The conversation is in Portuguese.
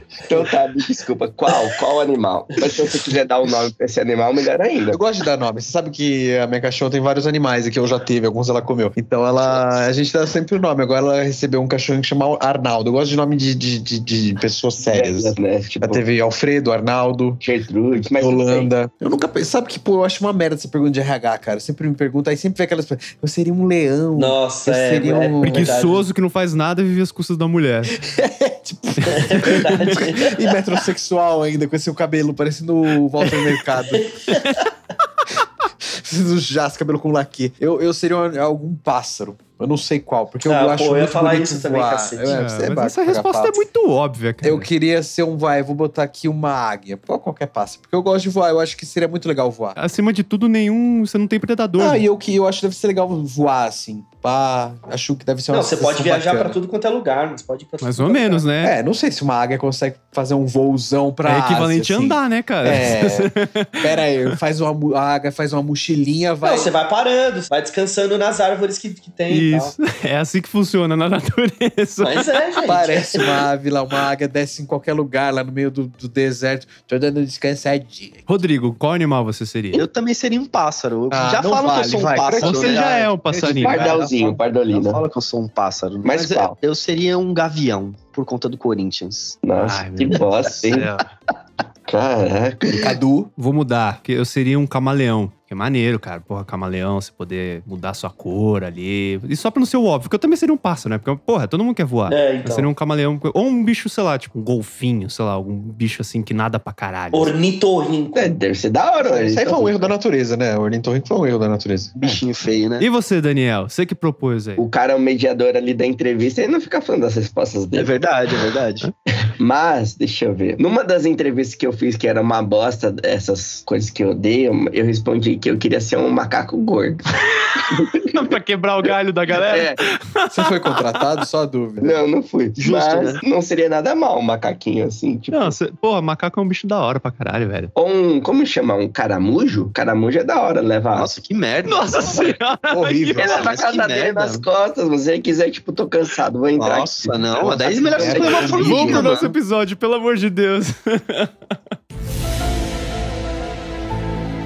Então tá, me desculpa. Qual? Qual animal? Mas se você quiser dar o nome pra esse animal, melhor ainda. Eu gosto de dar nome. Você sabe que a minha cachorra tem vários animais aqui, eu já teve, alguns ela comeu. Então ela. A gente dá sempre o nome. Agora ela recebeu um cachorro que chama Arnaldo. Eu gosto de nome de, de, de, de pessoas sérias. Dessas, né? Já Tipo, teve Alfredo, Arnaldo. Gertrude, mas não sei. Holanda. Eu nunca. pe- Sabe que, pô, eu acho uma merda essa pergunta de RH, cara. Eu sempre me pergunta, aí sempre vem aquelas. pe- Eu seria um leão. Nossa, Esse é, seria é um- verdade. Preguiçoso que não faz nada e vive às custas da mulher. Tipo, É verdade. e metrosexual ainda, com esse cabelo parecendo o Walter Mercado. Parecendo o Jazz, cabelo com laque. Eu, eu seria um- algum pássaro. Eu não sei qual, porque eu Ah, pô, acho eu ia muito falar bonito isso também, voar. cacete. Eu- Ah, é, mas você é babaca, essa resposta é pato. muito óbvia, cara. Eu queria ser um vai, vou botar aqui uma águia. Pô, qualquer pássaro. Porque eu gosto de voar, eu acho que seria muito legal voar. Acima de tudo, nenhum. Você não tem predador. Ah, né? e eu que eu acho que deve ser legal voar, assim. Pá, acho que deve ser uma Não, você pode sensação viajar bacana. pra tudo quanto é lugar, mas pode ir pra Mais tudo ou quanto é menos, né? É, não sei se uma águia consegue fazer um voozão pra. É equivalente Ásia, a assim. andar, né, cara? É. Pera aí, faz uma, mu- a águia faz uma mochilinha, vai. Não, você vai parando, vai descansando nas árvores que, que tem e tal. Isso. É assim que funciona na natureza. Mas é, gente. Parece uma ave lá, uma águia desce em qualquer lugar, lá no meio do, do deserto. Tô dando descansadinha. Rodrigo, qual animal você seria? Eu também seria um pássaro. Eu Ah, já não falam que vale, eu sou um vai, pássaro. Você né? já é um passarinho. Pardalzinho, Não pardolina. fala que eu sou um pássaro. Mas Mas, qual? eu, eu seria um gavião, por conta do Corinthians. Nossa, Ai, que meu bosta, hein? né? Caraca. Cadu. Vou mudar, porque eu seria um camaleão. Que é maneiro, cara. Porra, camaleão, você poder mudar sua cor ali. E só pra não ser o óbvio, porque eu também seria um pássaro, né? Porque, porra, todo mundo quer voar. É, Eu seria então. um camaleão. Ou um bicho, sei lá, tipo um golfinho, sei lá, algum bicho assim que nada pra caralho. Ornitorrinco. É, Deve ser da hora, velho. Isso tá aí foi um Então, erro da natureza, né? O ornitorrinco foi um erro da natureza. Bichinho feio, né? E você, Daniel? Você que propôs aí. O cara é o mediador ali da entrevista e não fica falando das respostas É dele. verdade, é verdade. Mas, deixa eu ver. Numa das entrevistas que eu fiz, que era uma bosta, essas coisas que eu odeio, eu respondi que eu queria ser um macaco gordo. pra quebrar o galho da galera? É, Você foi contratado? Só a dúvida. não, não fui. Justo, Mas né? não seria nada mal um macaquinho assim, tipo. Não, você, porra, macaco é um bicho da hora pra caralho, velho. Ou um, como chama? Um caramujo? Caramujo é da hora, leva. Nossa, que merda. senhora! Horrível. Ele leva a mas que cadeira merda. nas costas, mas se ele quiser, tipo, tô cansado, vou entrar Nossa, aqui. não. Nossa, Mas daí que é melhor merda. escolher uma Vamos pro formiga, nosso mano. episódio, pelo amor de Deus.